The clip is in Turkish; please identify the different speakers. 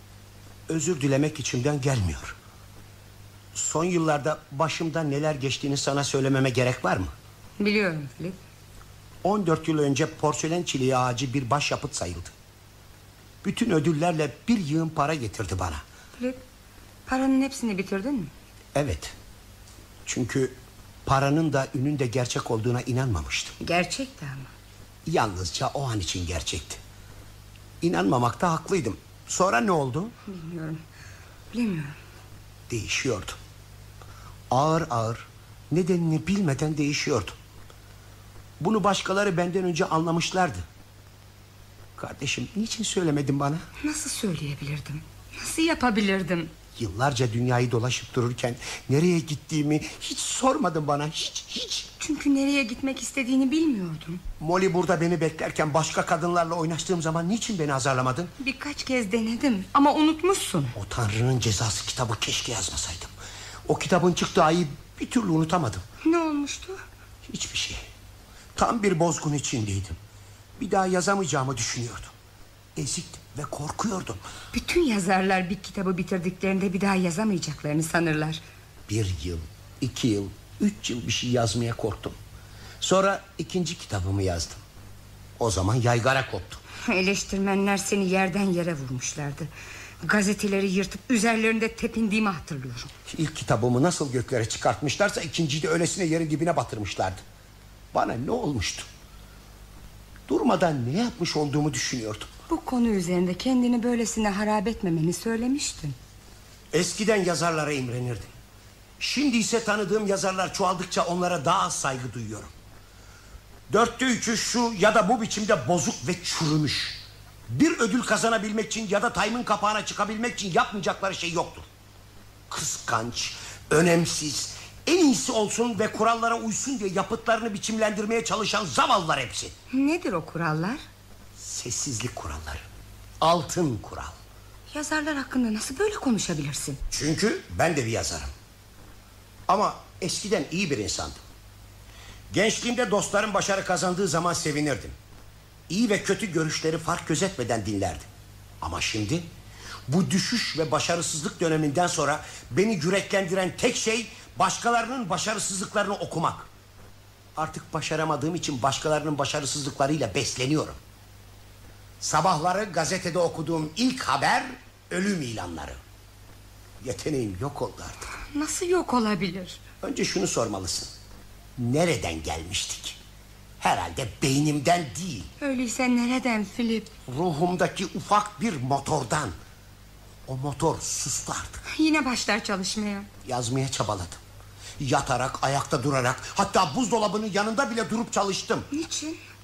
Speaker 1: Özür dilemek içimden gelmiyor. Son yıllarda başımda neler geçtiğini sana söylememe gerek var mı?
Speaker 2: Biliyorum Filip.
Speaker 1: 14 yıl önce porselen çileği ağacı bir başyapıt sayıldı. Bütün ödüllerle bir yığın para getirdi bana.
Speaker 2: Filip paranın hepsini bitirdin mi?
Speaker 1: Evet. Çünkü paranın da ünün de gerçek olduğuna inanmamıştım.
Speaker 2: Gerçekten mi?
Speaker 1: Yalnızca o an için gerçekti. İnanmamakta haklıydım. Sonra ne oldu?
Speaker 2: Bilmiyorum. Bilmiyorum.
Speaker 1: değişiyordu. Ağır ağır nedenini bilmeden değişiyordu. Bunu başkaları benden önce anlamışlardı. Kardeşim niçin söylemedin bana?
Speaker 2: Nasıl söyleyebilirdim? Nasıl yapabilirdim?
Speaker 1: Yıllarca dünyayı dolaşıp dururken nereye gittiğimi hiç sormadın bana hiç hiç.
Speaker 2: Çünkü nereye gitmek istediğini bilmiyordum.
Speaker 1: Molly burada beni beklerken başka kadınlarla oynaştığım zaman niçin beni azarlamadın?
Speaker 2: Birkaç kez denedim ama unutmuşsun.
Speaker 1: O Tanrı'nın cezası kitabı keşke yazmasaydım. O kitabın çıktığı ayı bir türlü unutamadım.
Speaker 2: Ne olmuştu?
Speaker 1: Hiçbir şey. Tam bir bozgun içindeydim. Bir daha yazamayacağımı düşünüyordum. Eziktim ve korkuyordum.
Speaker 2: Bütün yazarlar bir kitabı bitirdiklerinde bir daha yazamayacaklarını sanırlar.
Speaker 1: Bir yıl, iki yıl, üç yıl bir şey yazmaya korktum. Sonra ikinci kitabımı yazdım. O zaman yaygara koptu.
Speaker 2: Eleştirmenler seni yerden yere vurmuşlardı. Gazeteleri yırtıp üzerlerinde tepindiğimi hatırlıyorum.
Speaker 1: İlk kitabımı nasıl göklere çıkartmışlarsa ikinciyi de öylesine yerin dibine batırmışlardı. Bana ne olmuştu? Durmadan ne yapmış olduğumu düşünüyordum.
Speaker 2: Bu konu üzerinde kendini böylesine harap etmemeni söylemiştin.
Speaker 1: Eskiden yazarlara imrenirdim. Şimdi ise tanıdığım yazarlar çoğaldıkça onlara daha az saygı duyuyorum. Dörtte üçü şu ya da bu biçimde bozuk ve çürümüş. Bir ödül kazanabilmek için ya da Time'ın kapağına çıkabilmek için yapmayacakları şey yoktur. Kıskanç, önemsiz, en iyisi olsun ve kurallara uysun diye yapıtlarını biçimlendirmeye çalışan zavallılar hepsi.
Speaker 2: Nedir o kurallar?
Speaker 1: Sessizlik kuralları. Altın kural.
Speaker 2: Yazarlar hakkında nasıl böyle konuşabilirsin?
Speaker 1: Çünkü ben de bir yazarım. Ama eskiden iyi bir insandım. Gençliğimde dostlarım başarı kazandığı zaman sevinirdim. İyi ve kötü görüşleri fark gözetmeden dinlerdim. Ama şimdi bu düşüş ve başarısızlık döneminden sonra beni yüreklendiren tek şey başkalarının başarısızlıklarını okumak. Artık başaramadığım için başkalarının başarısızlıklarıyla besleniyorum. Sabahları gazetede okuduğum ilk haber ölüm ilanları. Yeteneğim yok oldu artık.
Speaker 2: Nasıl yok olabilir?
Speaker 1: Önce şunu sormalısın. Nereden gelmiştik? Herhalde beynimden değil,
Speaker 2: Öyleyse nereden Filip?
Speaker 1: ruhumdaki ufak bir motordan. O motor sustu artık.
Speaker 2: Yine başlar çalışmaya.
Speaker 1: Yazmaya çabaladım. Yatarak, ayakta durarak, hatta buzdolabının yanında bile durup çalıştım.
Speaker 2: Niçin?